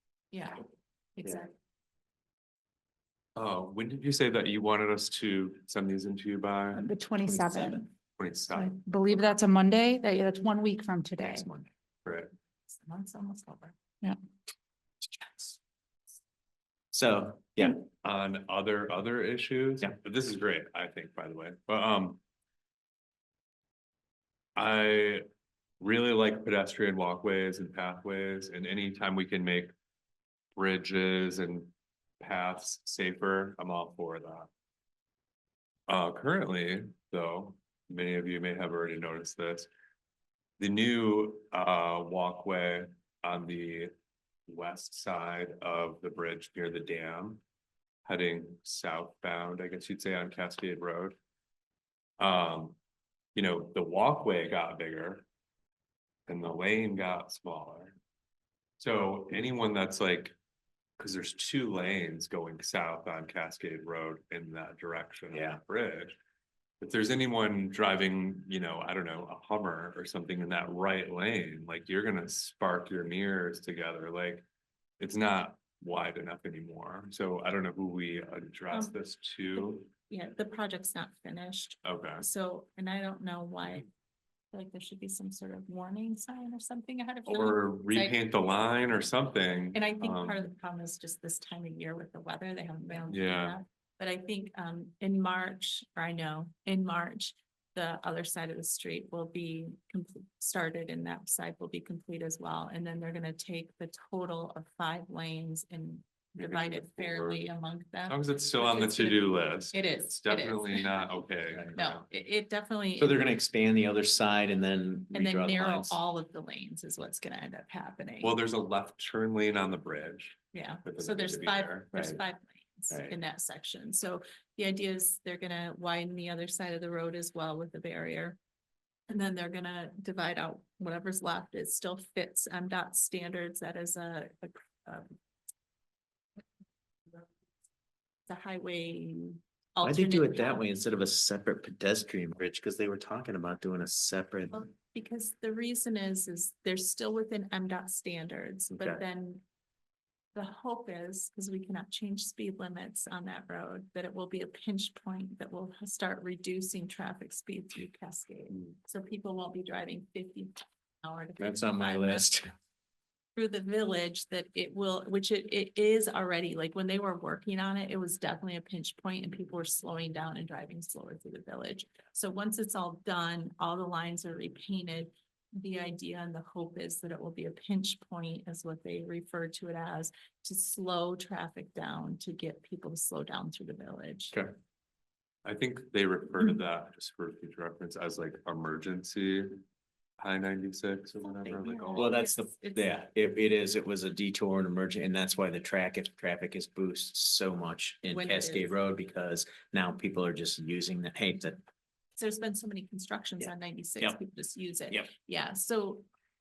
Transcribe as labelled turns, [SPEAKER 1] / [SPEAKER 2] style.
[SPEAKER 1] Yeah. Exactly.
[SPEAKER 2] Oh, when did you say that you wanted us to send these into you by
[SPEAKER 3] The twenty-seventh. I
[SPEAKER 2] twenty-seven?
[SPEAKER 3] believe that's a Monday. That, yeah, that's one week from today.
[SPEAKER 2] Next Monday, right?
[SPEAKER 1] The month's almost over.
[SPEAKER 4] so, yeah,
[SPEAKER 2] On other, other issues?
[SPEAKER 4] Yeah.
[SPEAKER 2] But this is great, I think, by the way, but, um. I really like pedestrian walkways and pathways and anytime we can make bridges and paths safer, I'm all for that. Uh, currently, though, many of you may have already noticed this. The new, uh, walkway on the west side of the bridge near the dam. Heading southbound, I guess you'd say on Cascade Road. Um, you know, the walkway got bigger. And the lane got smaller. So anyone that's like, cause there's two lanes going south on Cascade Road in that direction. of the
[SPEAKER 4] Yeah.
[SPEAKER 2] Bridge. If there's anyone driving, you know, I don't know, a Hummer or something in that right lane, like you're gonna spark your mirrors together, like. It's not wide enough anymore, so I don't know who we address
[SPEAKER 1] Um,
[SPEAKER 2] this to,
[SPEAKER 1] Yeah, the project's not finished,
[SPEAKER 2] okay.
[SPEAKER 1] so, and I don't know why. Like there should be some sort of warning sign or something ahead of time.
[SPEAKER 2] Or repaint the line or something.
[SPEAKER 1] And I think
[SPEAKER 2] um,
[SPEAKER 1] part of the problem is just this time of year with the weather, they haven't been. able to do
[SPEAKER 2] Yeah.
[SPEAKER 1] that. But I think um in March, or I know, in March, the other side of the street will be complete, started and that side will be complete as well. And then they're gonna take the total of five lanes and
[SPEAKER 2] maybe
[SPEAKER 1] divide it
[SPEAKER 2] four.
[SPEAKER 1] fairly among
[SPEAKER 2] As
[SPEAKER 1] them.
[SPEAKER 2] long as it's still on the
[SPEAKER 1] It's gonna-
[SPEAKER 2] to-do list.
[SPEAKER 1] It is.
[SPEAKER 2] It's
[SPEAKER 1] it is.
[SPEAKER 2] definitely not okay.
[SPEAKER 1] No, it it definitely.
[SPEAKER 4] so they're gonna expand the other side and then.
[SPEAKER 1] And then
[SPEAKER 4] redraw the
[SPEAKER 1] narrow
[SPEAKER 4] lines.
[SPEAKER 1] all of the lanes is what's gonna end up happening.
[SPEAKER 2] Well, there's a left turn lane on the bridge.
[SPEAKER 1] Yeah,
[SPEAKER 2] But
[SPEAKER 1] so
[SPEAKER 2] doesn't need
[SPEAKER 1] there's
[SPEAKER 2] to be
[SPEAKER 1] five,
[SPEAKER 2] there,
[SPEAKER 1] there's
[SPEAKER 4] right.
[SPEAKER 1] five lanes
[SPEAKER 4] Right.
[SPEAKER 1] in that section. So the idea is they're gonna widen the other side of the road as well with the barrier. And then they're gonna divide out whatever's left. It still fits MDOT standards. That is a, a, um, the highway.
[SPEAKER 4] Why'd they do
[SPEAKER 1] alternate-
[SPEAKER 4] it that way instead of a separate pedestrian bridge? Cause they were talking about doing a separate,
[SPEAKER 1] Well, Because the reason is, is they're still within MDOT standards, but
[SPEAKER 4] Okay.
[SPEAKER 1] then the hope is, because we cannot change speed limits on that road, that it will be a pinch point that will start reducing traffic speed through Cascade.
[SPEAKER 4] Mm.
[SPEAKER 1] So people won't be driving fifty hour. to
[SPEAKER 4] that's on my
[SPEAKER 1] 55 miles
[SPEAKER 4] list.
[SPEAKER 1] through the village that it will, which it, it is already, like when they were working on it, it was definitely a pinch point and people were slowing down and driving slower through the village. So once it's all done, all the lines are repainted. The idea and the hope is that it will be a pinch point is what they refer to it as, to slow traffic down, to get people to slow down through the village.
[SPEAKER 2] Okay. I think they refer
[SPEAKER 1] Mm-hmm.
[SPEAKER 2] to that, just for future reference, as like emergency high ninety-six or whatever, like oh, all.
[SPEAKER 4] Well, that's the,
[SPEAKER 1] It's- it's-
[SPEAKER 4] yeah, if it is, it was a detour and emergent, and that's why the track, if traffic is boosted so much in
[SPEAKER 1] When it
[SPEAKER 4] Cascade
[SPEAKER 1] is.
[SPEAKER 4] Road, because now people are just using the, hey, that
[SPEAKER 1] There's been so many constructions
[SPEAKER 4] Yeah.
[SPEAKER 1] on ninety-six,
[SPEAKER 4] Yep.
[SPEAKER 1] people just use it.
[SPEAKER 4] Yep.
[SPEAKER 1] Yeah, so.